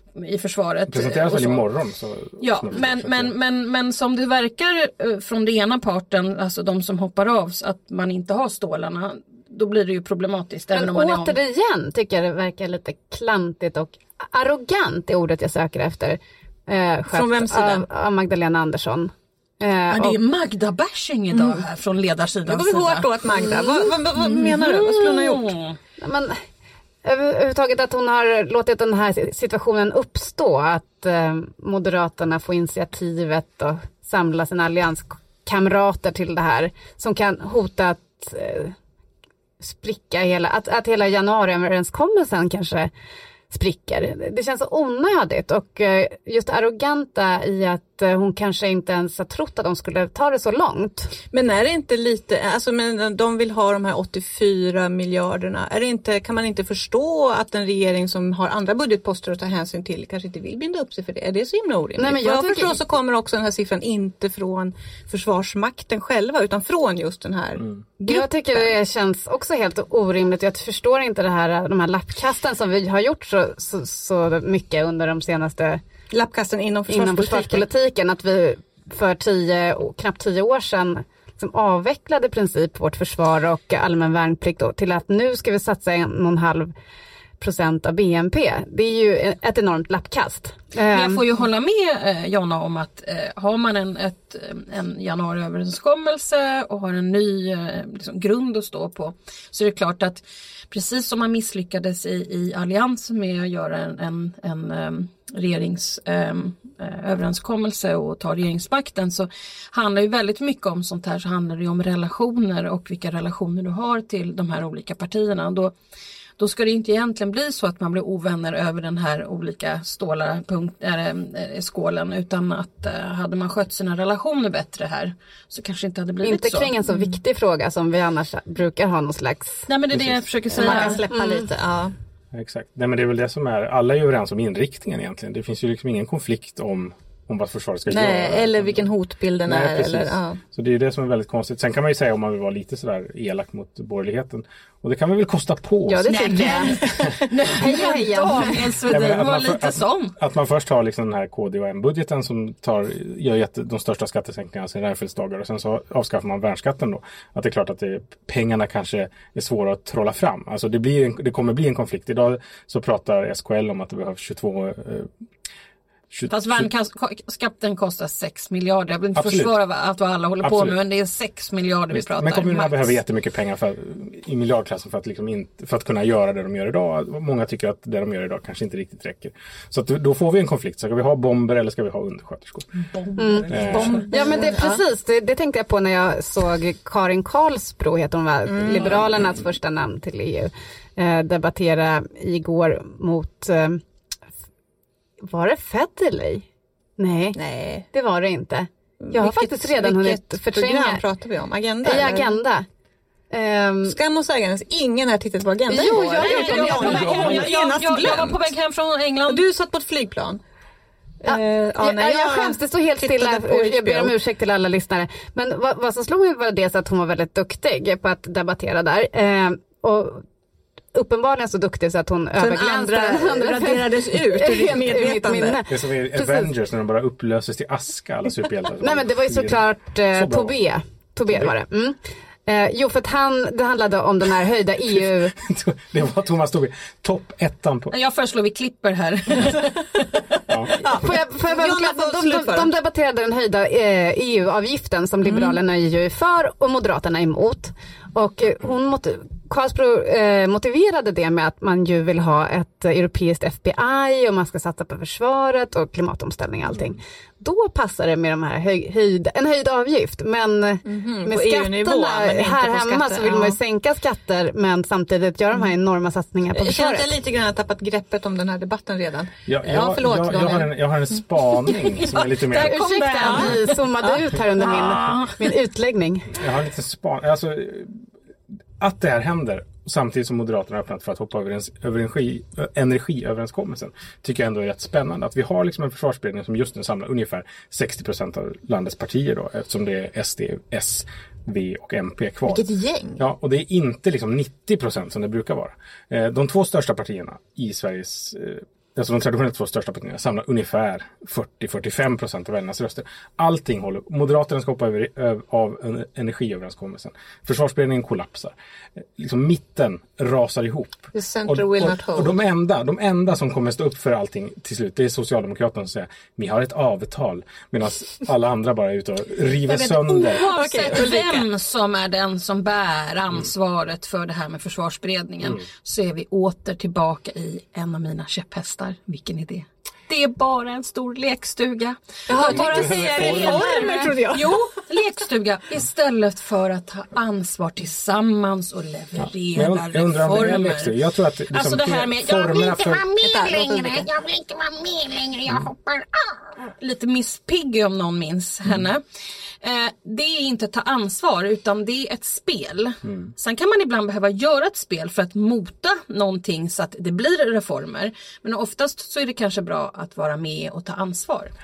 i försvaret. Det presenteras väl imorgon? Så, Ja, jag men, men, men, men som det verkar eh, från den ena parten, alltså de som hoppar av, att man inte har stålarna, då blir det ju problematiskt. även Men om man är om... återigen tycker jag det verkar lite klantigt och arrogant är ordet jag söker efter. Eh, Från vems sida? Av, av Magdalena Andersson. Eh, Ja, det och- är Magda-bashing idag här från Det ledarsidan. var väl hårt åt Magda. Vad, vad, vad, vad menar du? Vad skulle hon ha gjort? Mm. Men överhuvudtaget att hon har låtit den här situationen uppstå. Att eh, Moderaterna får initiativet och samla sina allianskamrater till det här. Som kan hota att eh, spricka hela, att, att hela januariöverenskommelsen kanske spricker. Det känns så onödigt och eh, just arroganta i att eh, hon kanske inte ens har trott att de skulle ta det så långt. Men är det inte lite, alltså men de vill ha de här 84 miljarderna. Är det inte, kan man inte förstå att en regering som har andra budgetposter att ta hänsyn till kanske inte vill binda upp sig för det? Är det så himla orimligt? Nej, men jag Vad jag förstår så kommer också den här siffran inte från Försvarsmakten själva utan från just den här gruppen. Jag tycker det känns också helt orimligt. Jag förstår inte det här, de här lappkasten som vi har gjort så, så, så mycket under de senaste lappkasten inom inom försvarspolitiken. försvarspolitiken. Att vi för tio, knappt tio år sedan liksom avvecklade i princip vårt försvar och allmän värnplikt då, till att nu ska vi satsa en och en halv procent av BNP. Det är ju ett enormt lappkast. Men Ehm, jag får ju hålla med eh, Jonna om att eh, har man en, ett, eh, en januariöverenskommelse och har en ny eh, liksom, grund att stå på så är det klart att precis som man misslyckades i, i alliansen med att göra en, en, en regeringsöverenskommelse och ta regeringsmakten så handlar ju väldigt mycket om sånt här så handlar det ju om relationer och vilka relationer du har till de här olika partierna. Och då, då ska det inte egentligen bli så att man blir ovänner över den här olika stålar, punkt, äh, skålen utan att äh, hade man skött sina relationer bättre här så kanske inte hade blivit inte så. kring en så viktig fråga som vi annars brukar ha någon slags Nej men det är det jag försöker Man kan säga. släppa lite. Ja. Exakt. Nej, men det är väl det som är, alla är ju överens om inriktningen egentligen. Det finns ju liksom ingen konflikt om, om vad försvaret ska Nej, göra. eller vilken hotbild den Nej, är. precis. Eller, ja. Så det är det som är väldigt konstigt. Sen kan man ju säga om man vill vara lite sådär elak mot borgerligheten. Och det kan vi väl kosta på Ja oss. det tycker jag. Heja! Dagens var lite sån. Att man först har liksom den här KD och M-budgeten som tar, gör jätte, de största skattesänkningarna sedan Reinfeldts dagar och sen så avskaffar man värnskatten då. Att det är klart att det, pengarna kanske är svåra att trolla fram. Alltså det, blir en, det kommer bli en konflikt. Idag så pratar SKL om att det behövs 22 eh, 20, Fast värnskatten kostar 6 miljarder. Jag vill inte Absolut. försvara att vad alla håller på Absolut. med men det är 6 miljarder vi Visst, pratar. Men kommunerna max. behöver jättemycket pengar för, i miljardklassen för att, liksom inte, för att kunna göra det de gör idag. Många tycker att det de gör idag kanske inte riktigt räcker. Så att då- får vi en konflikt. Ska vi ha bomber eller ska vi ha undersköterskor? Eh, Ja men det är precis, det, det tänkte jag på när jag såg Karin Karlsbro, heter hon va, Liberalernas första namn till EU, eh, debattera igår mot, eh, var det Federley? Nej, Nej. det var det inte. Jag har Vilket- faktiskt redan hunnit vilket förtränga. program pratar vi om? Agenda? I eller? Agenda. Ehm, Skam och sägandes, ingen har tittat på Agenda Jo, jag vet jag, om jag, jag- jag, jag, Jag, jag, jag, jag var på väg hem från England. Och du satt på ett flygplan. Ja, Eh, ja, jag, nej, jag skäms, det står helt stilla. Jag ber om ursäkt till alla lyssnare. Men vad, vad som slog mig var dels att hon var väldigt duktig på att debattera där. Eh, och uppenbarligen så duktig så att hon Den överglänste andra raderades ut ur ditt medvetande. Det är som i Precis. Avengers när de bara upplöses till aska alla superhjältar. Nej men det var ju såklart eh, Så bra. Tobé. Tobé var det. Mm. Eh, jo för att han, det handlade om den här höjda EU... det var Thomas Tobé. Topp ettan på... Jag föreslår vi klipper här. Ja. Får jag, får jag bara Jonna, förklara? får de, de, slutföra. de debatterade den höjda eh, EU-avgiften som Liberalerna ju är för och Moderaterna emot. Och eh, hon måtte Karlsbro eh, motiverade det med att man ju vill ha ett eh, europeiskt FBI och man ska satsa på försvaret och klimatomställning och allting. Då passar det med de här höj, höjd, en höjd avgift. Men med Mhm, på EU-nivå, skatterna här hemma skatter, så vill man ju ja. sänka skatter men samtidigt göra de här enorma satsningarna på Jag känner försvaret. att jag lite grann har tappat greppet om den här debatten redan. Jag, Ja, jag, förlåt, jag, jag, har en, jag har en spaning som är lite mer... Där Ursäkta att vi zoomade ut här under min, min utläggning. Jag har en liten span. Alltså, att det här händer samtidigt som Moderaterna har öppnat för att hoppa över, en, över energi, ö, energiöverenskommelsen tycker jag ändå är rätt spännande. Att vi har liksom en försvarsberedning som just nu samlar ungefär 60 procent av landets partier då eftersom det är SD, S, V och MP kvar. Vilket gäng. Ja, och det är inte liksom 90 procent som det brukar vara. Eh, De två största partierna i Sveriges eh, Alltså de traditionellt två största partierna samlar ungefär 40-45 procent av väljarnas röster. Allting håller. Moderaterna ska hoppa över, över av en- energiöverenskommelsen. Försvarsberedningen kollapsar. Liksom mitten rasar ihop. The center will not och, hold. och de, enda, de enda som kommer stå upp för allting till slut, det är Socialdemokraterna som säger vi har ett avtal. Medan alla andra bara är ute och river vet, sönder. oavsett vem som är den som bär ansvaret för det här med försvarsberedningen så är vi åter tillbaka i en av mina käpphästar. Vilken är det? Det är bara en stor lekstuga. Jaha, Jag bara tänkte säga det reformer, trodde jag. Jo, lekstuga. Istället för att ta ansvar tillsammans och leverera Men jag, jag undrar om det är reformer. läxor. Jag tror att liksom, Alltså det här med, jag vill inte för- vara med längre, jag vill inte vara med längre, jag hoppar av. Lite Miss Piggy om någon minns henne. Eh, det är inte att ta ansvar utan det är ett spel. Sen kan man ibland behöva göra ett spel för att mota någonting så att det blir reformer. Men oftast så är det kanske bra att vara med och ta ansvar.